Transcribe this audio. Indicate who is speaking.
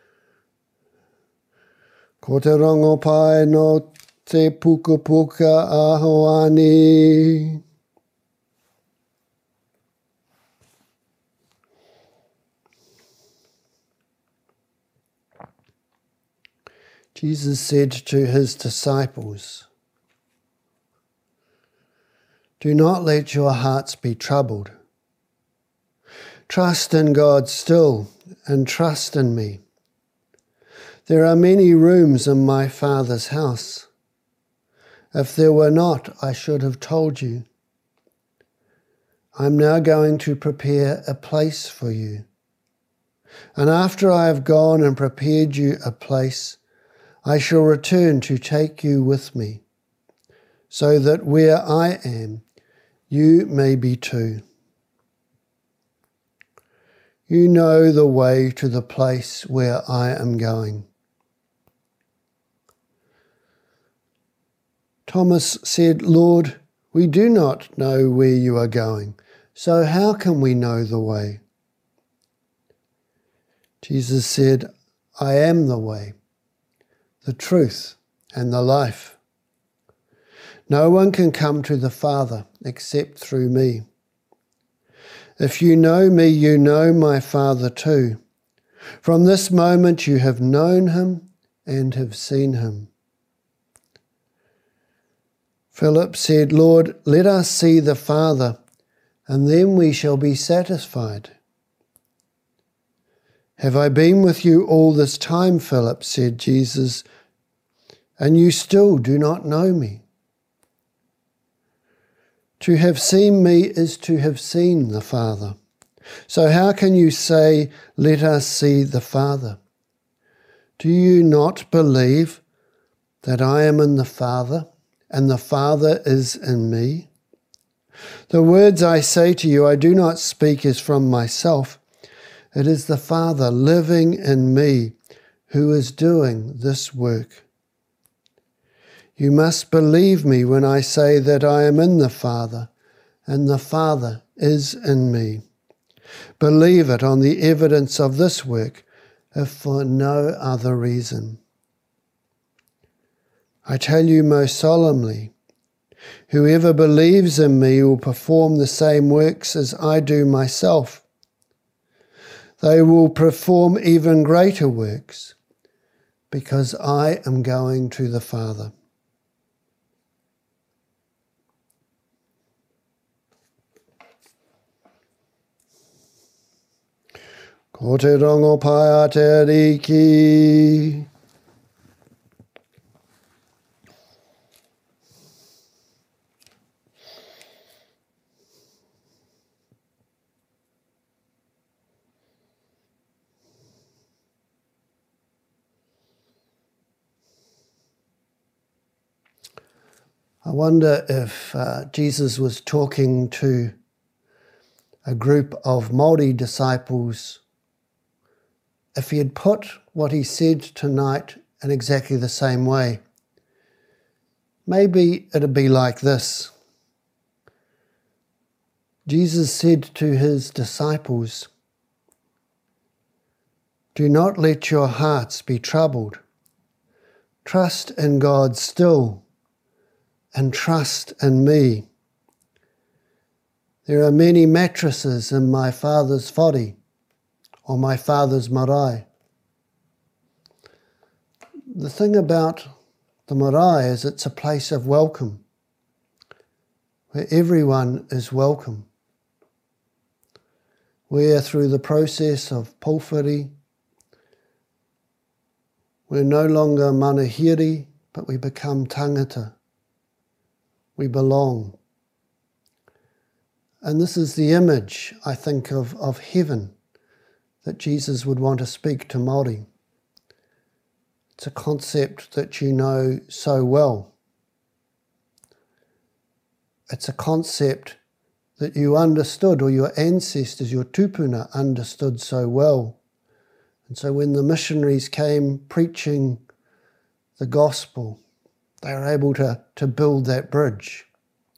Speaker 1: Ko te rongo pai no te puka puka ahoani. Jesus said to his disciples, Do not let your hearts be troubled. Trust in God still and trust in me. There are many rooms in my Father's house. If there were not, I should have told you. I'm now going to prepare a place for you. And after I have gone and prepared you a place, I shall return to take you with me, so that where I am, you may be too. You know the way to the place where I am going. Thomas said, Lord, we do not know where you are going, so how can we know the way? Jesus said, I am the way the truth, and the life. No one can come to the Father except through me. If you know me, you know my Father too. From this moment you have known him and have seen him. Philip said, Lord, let us see the Father, and then we shall be satisfied. Have I been with you all this time, Philip? said Jesus and you still do not know me. To have seen me is to have seen the Father. So, how can you say, Let us see the Father? Do you not believe that I am in the Father and the Father is in me? The words I say to you, I do not speak as from myself. It is the Father living in me who is doing this work. You must believe me when I say that I am in the Father and the Father is in me. Believe it on the evidence of this work, if for no other reason. I tell you most solemnly, whoever believes in me will perform the same works as I do myself. They will perform even greater works, because I am going to the Father. Ko te rongo pai a te riki. I wonder if uh, Jesus was talking to a group of Māori disciples if he had put what he said tonight in exactly the same way, maybe it'd be like this. Jesus said to his disciples, Do not let your hearts be troubled. Trust in God still and trust in me. There are many mattresses in my Father's body or my father's marae. The thing about the marae is it's a place of welcome, where everyone is welcome. Where through the process of pōwhiri, we're no longer manuhiri, but we become tangata. We belong. And this is the image, I think, of, of heaven that Jesus would want to speak to Māori. It's a concept that you know so well. It's a concept that you understood, or your ancestors, your tupuna, understood so well. And so when the missionaries came preaching the gospel, they were able to, to build that bridge,